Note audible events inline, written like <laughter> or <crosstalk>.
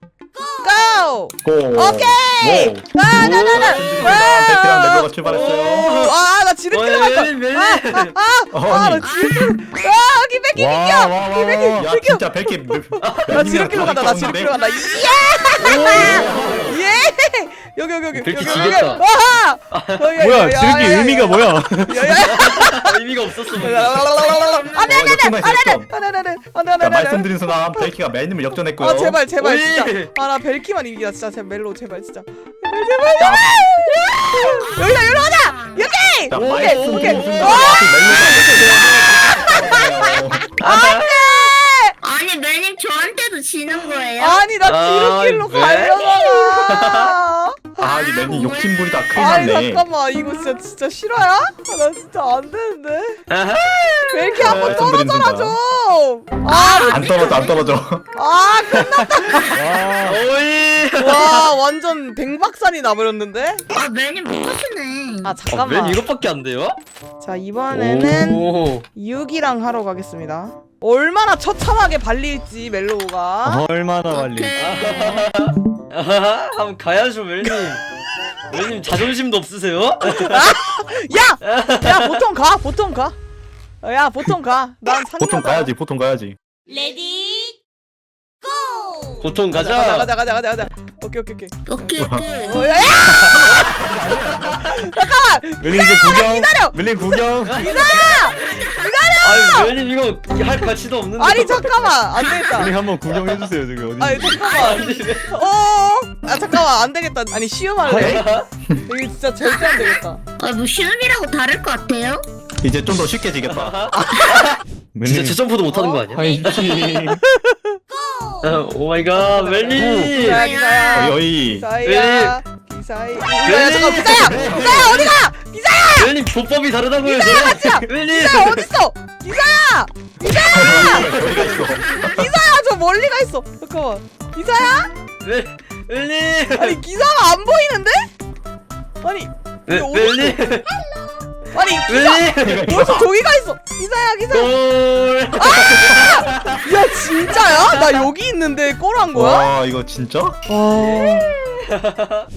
고! 고. 오케이! 오. 나나나 나! 베테랑 멤버가 출발했어요. 아, 나 지름길로 갈 거야. 멜리 아, 나 아니. 지름길로. 아, 와, 와. 비켜, 야, 비켜. 진짜 백기. <laughs> 나 지름길로 간다. 나 지름길로 간다. 예! 예! 여기 여기 여기. 여기, 지겠다. 여기. 와! 뭐야 지름길 의미가 뭐야? 아, 의미가 없었어 안돼 안돼 안돼 안돼 역전했어. 안돼 안돼 안돼 자, 안돼 안돼 말씀드린 순간 베이키가 맨님을 역전했고요. 아 제발 제발. 진짜 아 나 벨키만 이기다 진짜. 제발 멜로 제발 진짜. 제발 제발 제발! 여기다 여기로 가자! 여기! 자, 오케이 오케이. 순간 와 멜로가 아니 매님 저한테도 지는 거예요? 아니 나 아, 지름길로 왜? 가려다가 아, 이 맨님 욕심부리다 큰일 아니 났네. 잠깐만 이거 진짜 진짜 실화야? 아, 나 진짜 안 되는데 아하. 벨키 한번 말씀드린 떨어져라 순간. 좀아아 안 떨어져, 안 떨어져. 오이 와 완전 백박산이 나버렸는데 아 매님 못하시네 아 아, 잠깐만 맨 이것밖에 안 돼요? 자 이번에는 오. 6이랑 하러 가겠습니다. 얼마나 처참하게 발릴지 멜로우가. 얼마나 빨리? 오케이 아하, 한번 가야죠 멜님 멜님 자존심도 없으세요? 야, 야 보통 가, 보통 가. 어, 야 보통 가. 난 상관. 보통 가야지, 보통 가야지. 레디 고! 보통 가자, 가자 가자, 가자, 가자, 가자. 오케이, 오케이, 오케이. 오케이 오케이 어, 야, 야! 밀린 이제 구경. 기다려! 밀린 구경. 아니 멜님 이거 할 가치도 없는데 아니 잠깐만, 안 되겠다. 밀린 한번 구경해 주세요 지금 어디? 아니 잠깐만. 아니, 왜- 어, 아 잠깐만, 안 되겠다. 아니 시음할래? 이거 진짜 절대 안 되겠다. 아 뭐 시험이라고 다를 것 같아요? 이제 좀 더 쉽게 지겠다. 진짜 재점프도 못하는 거 아니야? 파이팅. 아, 오 마이 갓 멜님 기사야, 기사야. 여이. 기사야, 기사야. 야, 잠깐, 기사야, 기사야 어디가? 멜님 보법이 다르다고요 같이야. 멜님 기사야 어딨어? 기사야, 기사야 <laughs> 저 멀리 가 있어. 잠깐만. 기사야? 멜- 멜님 아니 기사가 안 보이는데? 아니 멜님 <laughs> 아니 기사 벌써 저기 가 있어. 기사야 기사. 골 야 진짜야? 나 여기 있는데 꼬란 거야? 와, 이거 진짜? 와.